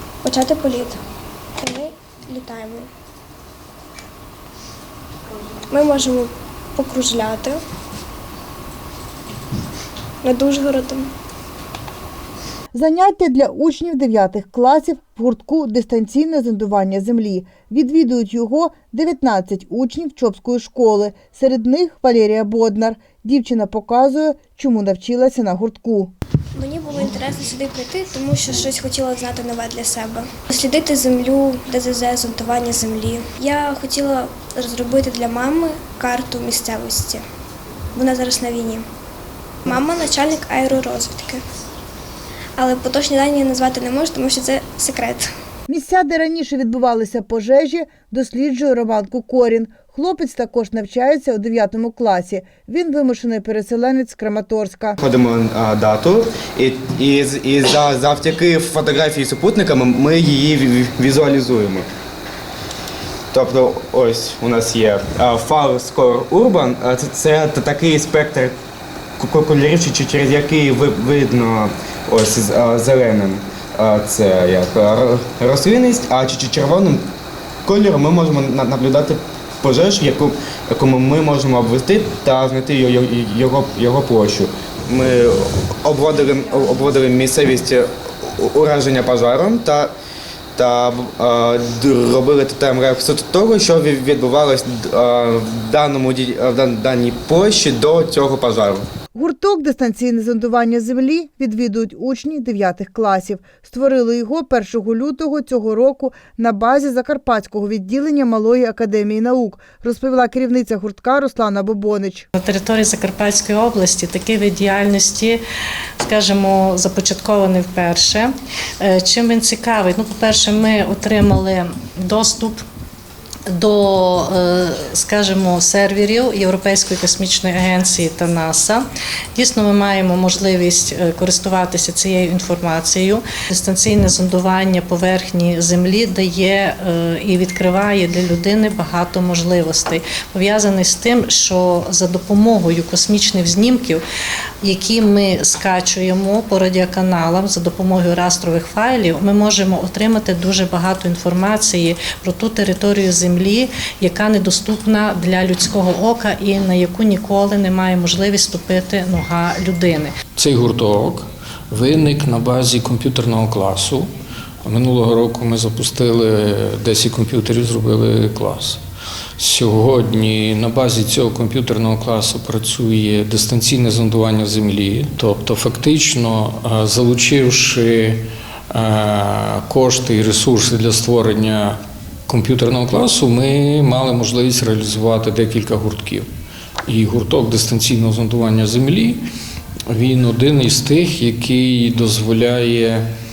Почати політ. І ми літаємо. Ми можемо покружляти над Ужгородом. Заняття для учнів 9 класів в гуртку дистанційне зондування землі. Відвідують його 19 учнів Чопської школи. Серед них Валерія Боднар. Дівчина показує, чому навчилася на гуртку. Мені було інтересно сюди прийти, тому що щось хотіла знати нове для себе. Дослідити землю, ДЗЗ, зонтування землі. Я хотіла розробити для мами карту місцевості. Вона зараз на війні. Мама начальник аеророзвідки. Але поточні дані назвати не можу, тому що це секрет. Місця, де раніше відбувалися пожежі, досліджує Роман Кукорін. Хлопець також навчається у 9 класі. Він вимушений переселенець з Краматорська. Ходимо а, дату, і, і, і за, завдяки фотографії супутниками ми її візуалізуємо. Тобто, ось у нас є Score Urban, а це, це такий спектр кольорів, через який ви- видно ось зеленим. А, Це як рослинність, а червоним кольором ми можемо наблюдати пожежу, яку, яку ми можемо обвести та знайти його, його, його площу. Ми обводили, обводили місцевість ураження пожаром та, та е, робили тайм-репсу того, що ві- відбувалось е, в даному в даній площі до цього пожару. Гурток дистанційне зондування землі відвідують учні 9 класів. Створили його 1 лютого цього року на базі Закарпатського відділення Малої академії наук, розповіла керівниця гуртка Руслана Бобонич. На території Закарпатської області такий вид діяльності, скажімо, започаткований вперше. Е, Чим він цікавий? Ну, по-перше, ми отримали доступ. До, е, скажімо, серверів Європейської космічної агенції та НАСА дійсно ми маємо можливість е, користуватися цією інформацією. Дистанційне зондування поверхні землі дає е, і відкриває для людини багато можливостей, пов'язаних з тим, що за допомогою космічних знімків, які ми скачуємо по радіоканалам за допомогою растрових файлів, ми можемо отримати дуже багато інформації про ту територію землі, яка недоступна для людського ока і на яку ніколи не має можливість ступити нога людини. Цей гурток виник на базі комп'ютерного класу. Минулого року ми запустили 10 комп'ютерів, зробили клас. Сьогодні на базі цього комп'ютерного класу працює дистанційне зондування землі, тобто, фактично, е, залучивши е, кошти і ресурси для створення комп'ютерного класу, ми мали можливість реалізувати декілька гуртків. І гурток дистанційного зондування землі він один із тих, який дозволяє